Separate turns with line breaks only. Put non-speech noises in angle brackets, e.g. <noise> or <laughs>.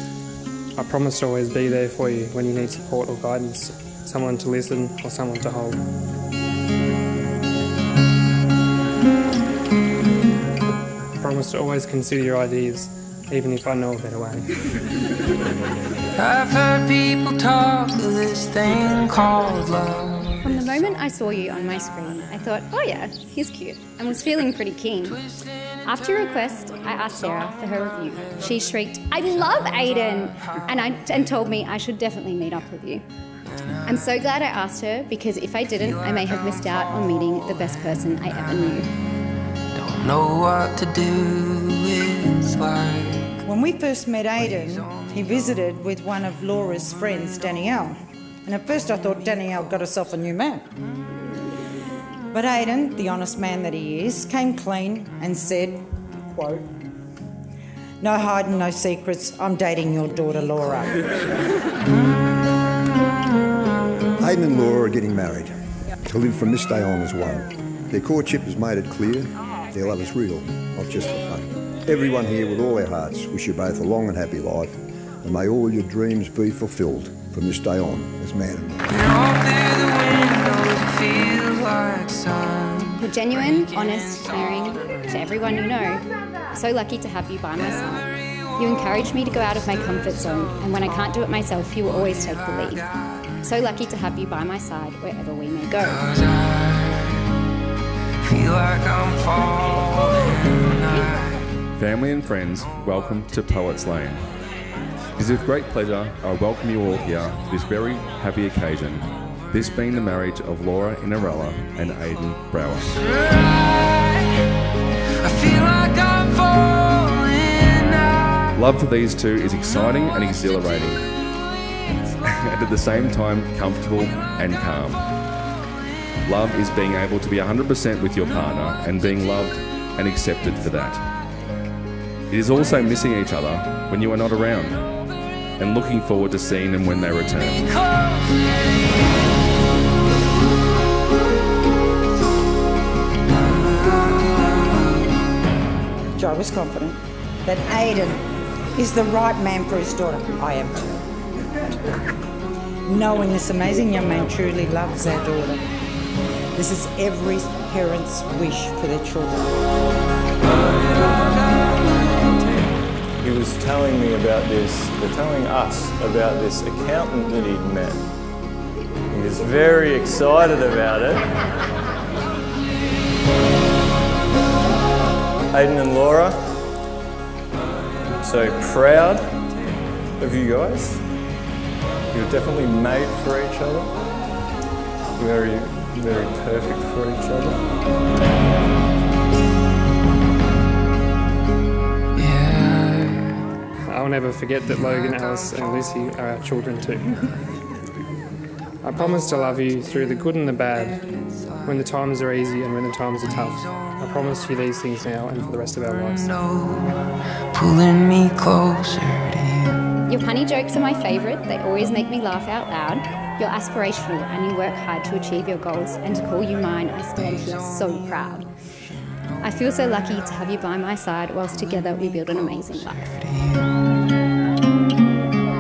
I promise to always be there for you when you need support or guidance, someone to listen or someone to hold. I promise to always consider your ideas, even if I know a better way.
I've heard people talk of this thing called love.
From the moment I saw you on my screen, I thought, oh yeah, he's cute, and was feeling pretty keen. After your request, I asked Sarah for her review. She shrieked, I love Aidan! And, I, and told me I should definitely meet up with you. I'm so glad I asked her because if I didn't, I may have missed out on meeting the best person I ever knew.
Don't know what to do, it's like.
When we first met Aidan, he visited with one of Laura's friends, Danielle. And at first I thought Danielle got herself a new man. But Aidan, the honest man that he is, came clean and said, quote, no hiding, no secrets, I'm dating your daughter Laura. <laughs>
Aidan and Laura are getting married to live from this day on as one. Their courtship has made it clear their love is real, not just for fun. Everyone here with all their hearts wish you both a long and happy life and may all your dreams be fulfilled from this day on as man and wife.
You're genuine, honest, caring to everyone you know. So lucky to have you by my side. You encourage me to go out of my comfort zone, and when I can't do it myself, you will always take the lead. So lucky to have you by my side wherever we may go.
Family and friends, welcome to Poets Lane. It is with great pleasure I welcome you all here to this very happy occasion, this being the marriage of Laura Inarella and Aidan Brower. Love for these two is exciting and exhilarating, <laughs> and at the same time comfortable and calm. Love is being able to be 100% with your partner and being loved and accepted for that. It is also missing each other when you are not around and looking forward to seeing them when they return.
Joe was confident that Aidan is the right man for his daughter. I am too. Knowing this amazing young man truly loves our daughter. This is every parent's wish for their children.
Was telling me about this, they're telling us about this accountant that he'd met. He was very excited about it. Aidan and Laura, I'm so proud of you guys. You're definitely made for each other. Very, very perfect for each other.
I'll never forget that Logan, Alice, and Lucy are our children too. I promise to love you through the good and the bad, when the times are easy and when the times are tough. I promise you these things now and for the rest of our lives.
Pulling me closer to you.
Your punny jokes are my favourite. They always make me laugh out loud. You're aspirational and you work hard to achieve your goals, and to call you mine, I stand here so proud. I feel so lucky to have you by my side whilst together we build an amazing life.